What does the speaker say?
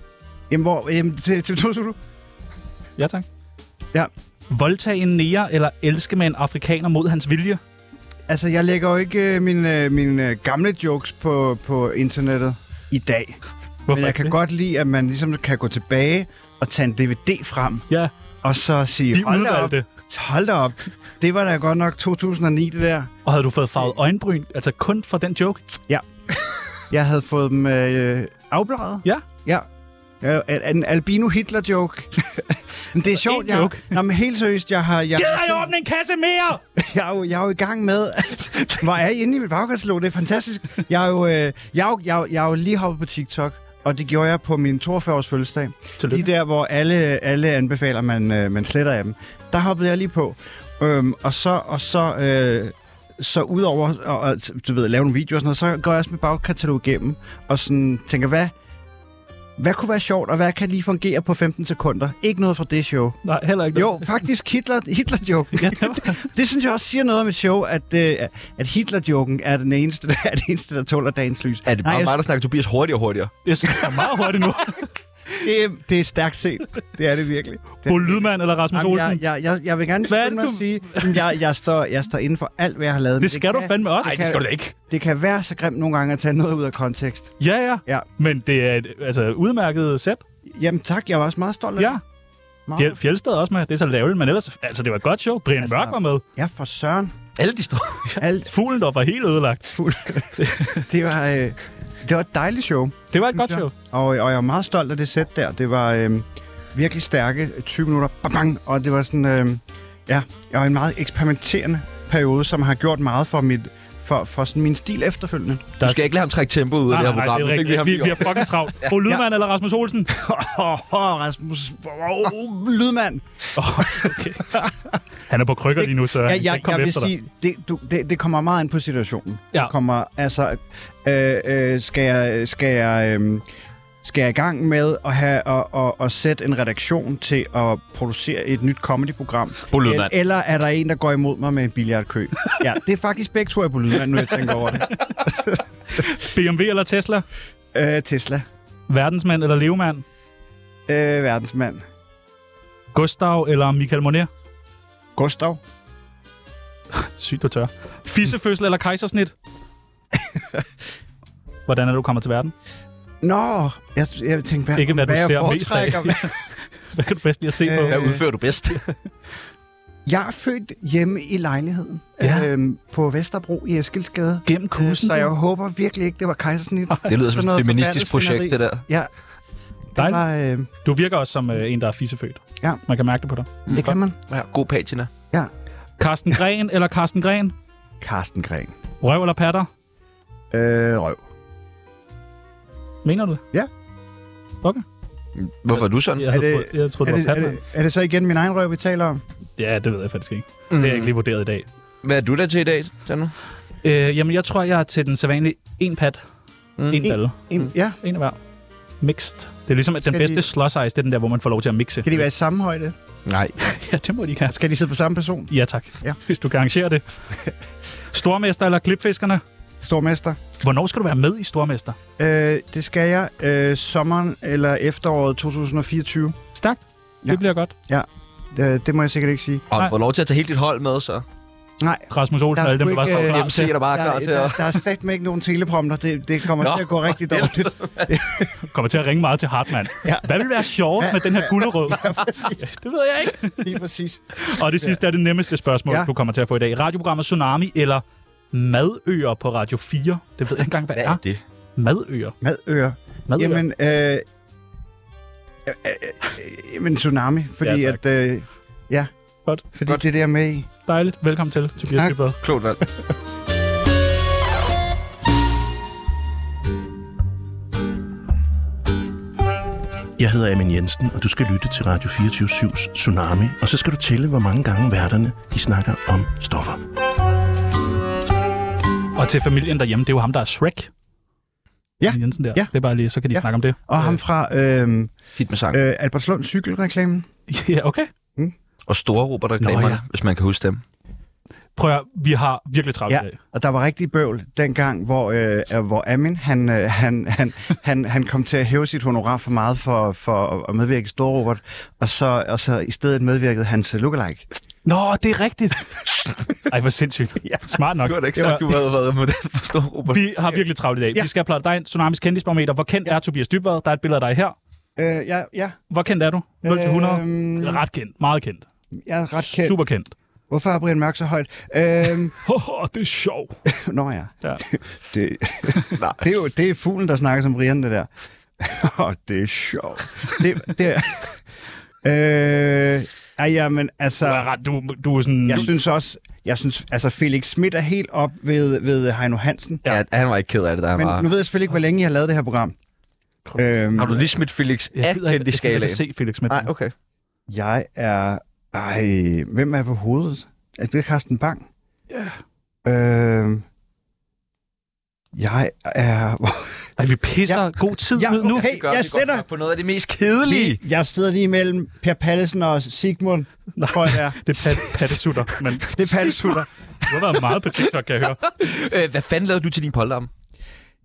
jamen, hvor... Jamen, til, til, til, til, til, Ja, tak. Ja. Voldtage en nære eller elske med en afrikaner mod hans vilje? Altså, jeg lægger jo ikke øh, mine, øh, mine øh, gamle jokes på, på internettet i dag. Hvorfor Men jeg ikke kan det? godt lide, at man ligesom kan gå tilbage og tage en DVD frem, Ja, og så sige, de hold da op, udvalgte. hold da op, det var da godt nok 2009, det der. Og havde du fået farvet øjenbryn, altså kun for den joke? Jeg havde fået dem øh, afbladet. Ja. Ja. Ja, en- En albino Hitler-joke. men det er sjovt, jeg... joke. Nå, men helt seriøst, jeg har... Jeg, Gider jeg åbne en kasse mere? jeg, er jo, jeg er jo i gang med... Hvor er I inde i mit baggrundslåg? Det er fantastisk. Jeg er jo, øh, jeg er jo, jeg er jo, jeg er jo lige hoppet på TikTok, og det gjorde jeg på min 42-års fødselsdag. Tillykke. Lige der, hvor alle, alle anbefaler, man, øh, man sletter af dem. Der hoppede jeg lige på. Øhm, og så... Og så øh, så udover at, at du ved, lave en video og sådan noget, så går jeg også mit bagkatalog igennem og sådan tænker, hvad, hvad kunne være sjovt, og hvad kan lige fungere på 15 sekunder? Ikke noget fra det show. Nej, heller ikke. Jo, faktisk Hitler, Hitler-joken. Ja, det var... Det synes jeg også siger noget om et show, at, øh, at Hitler-joken er den eneste, er den eneste, der tåler dagens lys. Er det bare Nej, mig, jeg, der snakker Tobias hurtigere og hurtigere? Jeg synes, det er meget hurtigt nu. det, er- det er stærkt set. Det er det virkelig. Det, Bo Lydman eller Rasmus Jamen, Olsen? jeg, jeg, jeg, jeg vil gerne Hvad er skynde mig det, at sige, at jeg, jeg, står, jeg står inden for alt, hvad jeg har lavet. men Det skal du kan, fandme også. Nej, det skal du da ikke. Det kan være så grimt nogle gange at tage noget ud af kontekst. Ja, ja. Ja. Men det er et altså, udmærket sæt. Jamen tak, jeg var også meget stolt af Ja. det. Fjel, Fjeldsted er også med. Det er så lavt, men ellers... Altså, det var et godt show. Brian altså, Mørk var med. Ja, for søren. Alle de store. Alt Fuglen der var helt ødelagt. fuld. det, var, øh, det var et dejligt show. Det var et godt show. Og, og jeg er meget stolt af det sæt der. Det var øh, virkelig stærke 20 minutter. Bang, bang, og det var sådan... Øh, ja, jeg var i en meget eksperimenterende periode, som har gjort meget for mit for, for sådan min stil efterfølgende. Du skal ikke lade ham trække tempoet ud af det her program. det Nu er fik vi rigtigt. ham Vi, lige vi over. er fucking travlt. Fru Lydmann eller Rasmus Olsen? Åh, oh, Rasmus, oh, lydmand. Oh, okay. Han er på krykker lige nu, så Ja, ja, han kan jeg, ikke komme jeg vil efter dig. sige, det, du, det, det kommer meget an på situationen. Ja. Det kommer, altså, øh, øh, skal jeg, skal jeg, øh, skal jeg i gang med at have og, og, og sætte en redaktion til at producere et nyt comedyprogram? Bo Lydmand. Eller er der en, der går imod mig med en billardkø? ja, det er faktisk begge to, jeg er på Lydmand, nu jeg tænker over det. BMW eller Tesla? Øh, Tesla. Verdensmand eller Levemand? Øh, verdensmand. Gustav eller Michael Monet? Gustav. Sygt, du tør. Fissefødsel eller kejsersnit? Hvordan er det, du kommer til verden? Nå, jeg, jeg tænkte, hvad, Ikke, hvad du jeg ser mest af. foretrækker. Hvad kan du bedst lige at se på? Hvad udfører du bedst? Jeg er født hjemme i lejligheden Ja. ja. øhm, på Vesterbro i Eskilsgade. Gennem Øh, kussen. Så jeg håber virkelig ikke, det var kejsersnit. Ah, Det lyder som Sådan et noget feministisk forbandet projekt, svineri. det der. Ja, det, Dejligt. Mm, var, øh, Du virker også som øh, en, der er fissefødt. Ja. Man kan mærke det på dig. det kan man. Ja, god patina. Carsten Gren eller Carsten Gren? Karsten Gren. Røv eller patter? Øh, røv. Mener du det? Hvorfor er du sådan? Jeg, havde det- troet, jeg troede, Er det, det, var er, patter. det, er det så igen min egen røv, vi taler om? Ja, det ved jeg faktisk ikke. Det Mm. er jeg ikke lige vurderet i dag. Hvad er du der til i dag, Danu? Øh, jamen, jeg tror, jeg er til den sædvanlige en pat, mm. en balle, En, Ja, en af hver. Mixed. Det er ligesom, at den Skal bedste de- slush ice, det er den der, hvor man får lov til at mixe. kan de være i samme højde? Nej. Ja, det må de gerne. Skal de sidde på samme person? Ja, tak. Ja. Ja. Hvis du kan arrangere det. Stormester eller klipfiskerne? Stormester. Hvornår skal du være med i Stormester? Øh, det skal jeg øh, sommeren eller efteråret 2024. Stærkt. Ja. Ja. Det bliver godt. Øh, det må jeg sikkert ikke sige. Og du Nej. får lov til at tage hele dit hold med, så. Nej. Rasmus Olsen Der og er alle dem, sgu der bare ikke, står øh, klar Jamen, se til. dig bare Ah, klar Der, til at... der, der er sat med ikke nogen teleprompter. Det, det kommer Nå, til at gå rigtig dårligt. Kommer til at ringe meget til Hartmann. ja. Hvad vil være sjovt med den her gulderød? det ved jeg ikke. Lige præcis. Og det sidste er det nemmeste spørgsmål, ja. Ja. du kommer til at få i dag. Radioprogrammet Tsunami eller Madøer på Radio 4? Det ved jeg ikke engang, hvad, Hvad er. er det? Madøer. Madøer. Madøer. Jamen, øh, øh, øh, øh, jamen tsunami, fordi Ja, ja, at... tak. Øh, ja, Godt. fordi Godt. det der med i... Dejligt. Velkommen til, Tobias Tak. Dybvad. Klogt valg. Jeg hedder Amin Jensen, og du skal lytte til Radio 24-7's Tsunami, og så skal du tælle, hvor mange gange værterne de snakker om stoffer. Og til familien derhjemme, det er jo ham, der er Shrek. Ja. Amin Jensen der. Ja. Det er bare lige, så kan de Ja. snakke om det. Og ham fra øh, Hit med sang. øh, Albertslund cykelreklamen. ja, okay. Og store Robert reklamerne, ja. hvis man kan huske dem. Prøv at, høre, vi har virkelig travlt Ja, i dag. og der var rigtig bøvl dengang, hvor, øh, øh, hvor Amin, han, øh, han, han, han, han kom til at hæve sit honorar for meget for, for at medvirke i Store Robert, og så, og så i stedet medvirkede hans lookalike. Nå, det er rigtigt. Ej, hvor sindssygt. ja. Smart nok. Du har da ikke Det sagt, var- du havde været model for store Robert. Vi har virkelig travlt i dag. Ja. Ja. Vi skal have dig ind. Tsunamis kendisbarometer. Hvor kendt ja. er Tobias Dybvad? Der er et billede af dig her. Øh, ja, ja, Hvor kendt er du? 0 til 100? Øhm. Ret kendt. Meget kendt. jeg er ret kendt. Super kendt. Hvorfor er Brian Mørk så højt? Øh, Åh, oh, det er sjovt. Nå ja. Ja. Det, det, er jo det er fuglen, der snakker som Brian, det der. Åh, det er sjovt. Det, det er... Øh, ej, jamen, Du altså... er, ret, du, du er sådan... Jeg synes også... Jeg synes, altså Felix Schmidt er helt op ved, ved Heino Hansen. Ja, han var ikke ked af det, der han Men var. nu ved jeg selvfølgelig ikke, hvor længe jeg har lavet det her program. Øhm, Har du lige smidt Felix jeg af gider ikke, kendt i jeg gider skalaen? ikke se Felix med Nej, okay. jeg er... Ej, hvem er på hovedet? Er det Carsten Bang? Ja. Øh, jeg er... Ej, vi pisser ja. god tid Ja, ud nu. okay. Jeg vi godt sætter- her på noget af det mest kedelige. Lige. Jeg sidder lige imellem Per Pallesen og Sigmund, Nej. tror jeg det er. Det er pat, pattesutter, men Det er Pallesutter. du har været meget på TikTok, kan jeg høre. Øh, hvad fanden lavede du til din polterarm?